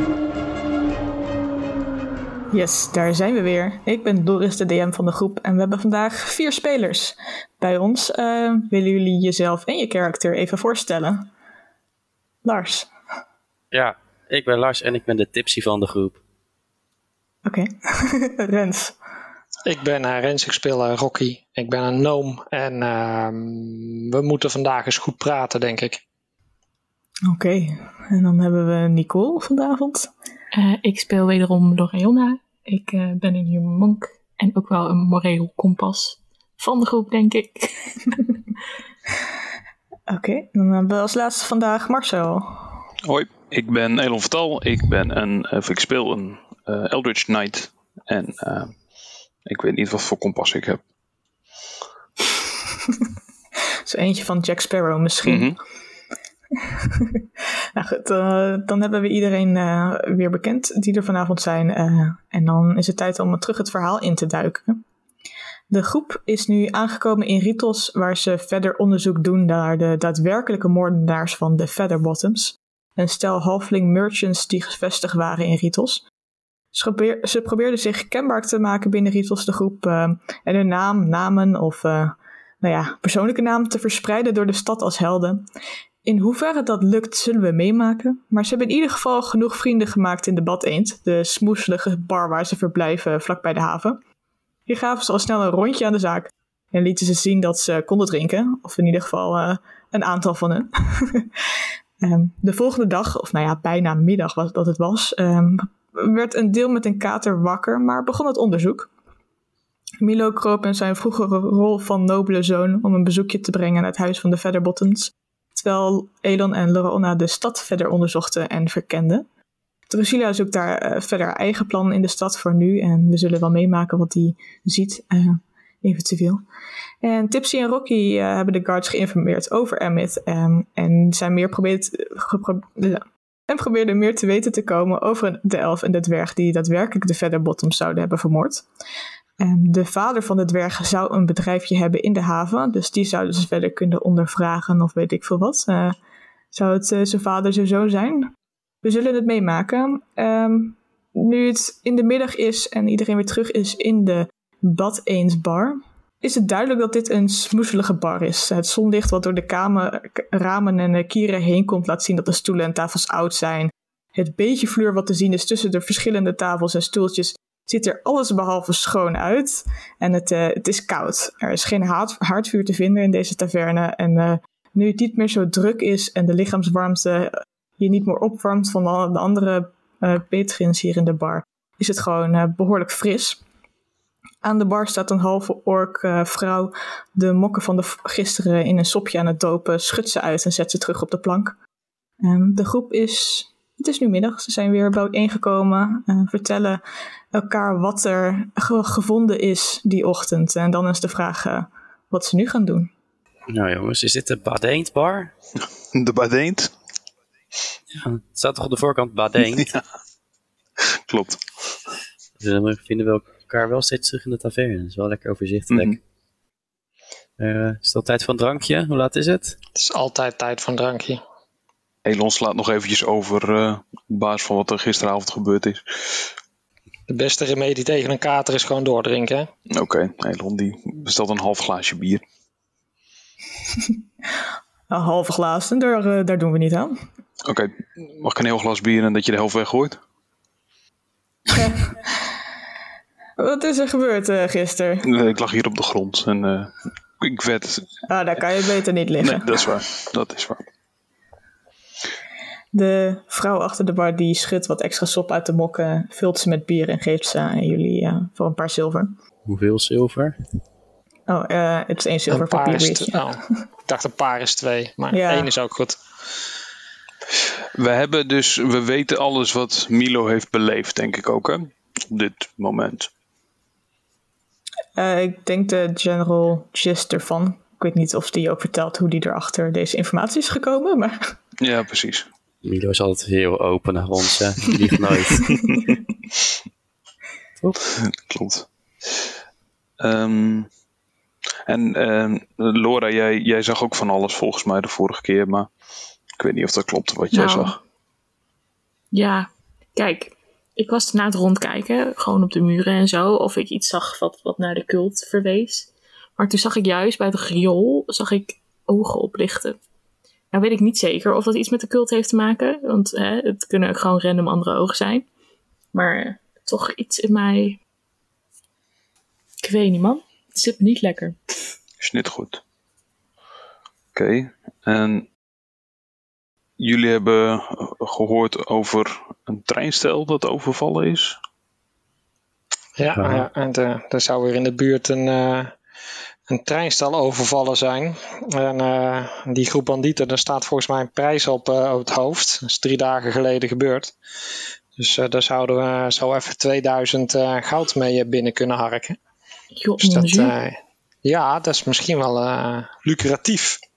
Yes, daar zijn we weer. Ik ben Doris, de DM van de groep, en we hebben vandaag vier spelers. Bij ons uh, willen jullie jezelf en je karakter even voorstellen. Lars. Ja, ik ben Lars en ik ben de tipsy van de groep. Oké, okay. Rens. Ik ben Rens, ik speel uh, Rocky. Ik ben een noom en uh, we moeten vandaag eens goed praten, denk ik. Oké, okay. en dan hebben we Nicole vanavond. Uh, ik speel wederom Lorena. Ik uh, ben een human monk en ook wel een moreel kompas van de groep, denk ik. Oké, okay, dan hebben we als laatste vandaag Marcel. Hoi, ik ben Elon Vertal. Ik, ben een, of ik speel een uh, Eldritch Knight. En ik weet niet wat voor kompas ik heb. Zo eentje van Jack Sparrow misschien. Mm -hmm. nou goed, uh, dan hebben we iedereen uh, weer bekend die er vanavond zijn. Uh, en dan is het tijd om terug het verhaal in te duiken. De groep is nu aangekomen in Ritos, waar ze verder onderzoek doen naar de daadwerkelijke moordenaars van de Featherbottoms. Een stel halfling merchants die gevestigd waren in Ritos. Ze, probeer, ze probeerden zich kenbaar te maken binnen Ritos, de groep, en hun naam, namen of nou ja, persoonlijke naam te verspreiden door de stad als helden. In hoeverre dat lukt, zullen we meemaken. Maar ze hebben in ieder geval genoeg vrienden gemaakt in de Bad Eend, de smoeselige bar waar ze verblijven vlakbij de haven. Hier gaven ze al snel een rondje aan de zaak en lieten ze zien dat ze konden drinken, of in ieder geval uh, een aantal van hen. um, de volgende dag, of nou ja, bijna middag was dat het was, um, werd een deel met een kater wakker, maar begon het onderzoek. Milo kroop in zijn vroegere rol van nobele zoon om een bezoekje te brengen aan het huis van de Featherbottoms terwijl Elon en Lorona de stad verder onderzochten en verkenden. Drusilla zoekt daar uh, verder eigen plan in de stad voor nu en we zullen wel meemaken wat hij ziet, uh, eventueel. En Tipsy en Rocky uh, hebben de guards geïnformeerd over Emmett um, en zijn meer probeert, en probeerden meer te weten te komen over de elf en de dwerg die daadwerkelijk de Featherbottoms zouden hebben vermoord. Um, de vader van de dwerg zou een bedrijfje hebben in de haven, dus die zouden ze verder kunnen ondervragen of weet ik veel wat. Uh, zou het uh, zijn vader zijn zoon zijn? We zullen het meemaken. Um, nu het in de middag is en iedereen weer terug is in de Bad Eens bar, is het duidelijk dat dit een smoeselige bar is. Het zonlicht wat door de kamer, ramen en kieren heen komt laat zien dat de stoelen en tafels oud zijn. Het beetje vloer wat te zien is tussen de verschillende tafels en stoeltjes ziet er alles behalve schoon uit. En het, uh, het is koud. Er is geen haard, haardvuur te vinden in deze taverne. En uh, nu het niet meer zo druk is en de lichaamswarmte je niet meer opwarmt van de andere uh, hier in de bar, is het gewoon behoorlijk fris. Aan de bar staat een halve ork vrouw de mokken van de gisteren in een sopje aan het dopen, schudt ze uit en zet ze terug op de plank. Um, de groep is het is nu middag, ze zijn weer bijeengekomen, uh, vertellen elkaar wat er ge gevonden is die ochtend. En dan is de vraag uh, wat ze nu gaan doen. Nou jongens, is dit de Badeend bar? De Badeend? Ja, het staat toch op de voorkant Badeend? ja, klopt. Dus dan vinden we elkaar wel steeds terug in de taverne. Dat is wel lekker overzichtelijk. Mm -hmm. uh, is het al tijd voor een drankje? Hoe laat is het? Het is altijd tijd voor een drankje. Elon slaat nog eventjes over uh, op basis van wat er gisteravond gebeurd is. De beste remedie tegen een kater is gewoon doordrinken. Oké, okay. Elon die bestelt een half glaasje bier. een half glaas, daar, uh, daar doen we niet aan. Oké, okay. mag ik een heel glas bier en dat je de helft weggooit? Wat is er gebeurd uh, gisteren? ik lag hier op de grond en uh, ik werd... Ah, daar kan je beter niet liggen. Nee, dat is waar. Dat is waar. De vrouw achter de bar die schudt wat extra sop uit de mokken, vult ze met bier en geeft ze aan jullie uh, voor een paar zilver. Hoeveel zilver? Oh, uh, het is één zilver per biertje. Oh, ik dacht een paar is twee, maar ja. één is ook goed. We hebben dus, we weten alles wat Milo heeft beleefd, denk ik ook, hè? Op dit moment. Uh, ik denk de general gist ervan. Ik weet niet of die ook vertelt hoe die erachter deze informatie is gekomen, maar... Ja, precies. Milo is altijd heel open naar ons, hè. Die liegt nooit. Klopt. Um, En eh, Laura, jij, jij zag ook van alles volgens mij de vorige keer, maar ik weet niet of dat klopt wat jij Nou, zag. Ja, kijk, ik was na het rondkijken, gewoon op de muren en zo, of ik iets zag wat, wat naar de cult verwees. Maar toen zag ik juist bij het riool, zag ik ogen oplichten. Nou weet ik niet zeker of dat iets met de cult heeft te maken, want hè, het kunnen ook gewoon random andere ogen zijn. Maar eh, toch iets in mij, ik weet niet man, het zit me niet lekker. Is niet goed. Oké, en jullie hebben gehoord over een treinstel dat overvallen is? Ja, Ja. ja, en de- er zou weer in de buurt een, eh, een treinstel overvallen zijn. En eh, die groep bandieten, daar staat volgens mij een prijs op, eh, op het hoofd. Dat is drie dagen geleden gebeurd. Dus eh, daar zouden we zo even 2000 eh, goud mee eh, binnen kunnen harken. Joh, Dus dat, eh, ja, dat is misschien wel eh, lucratief.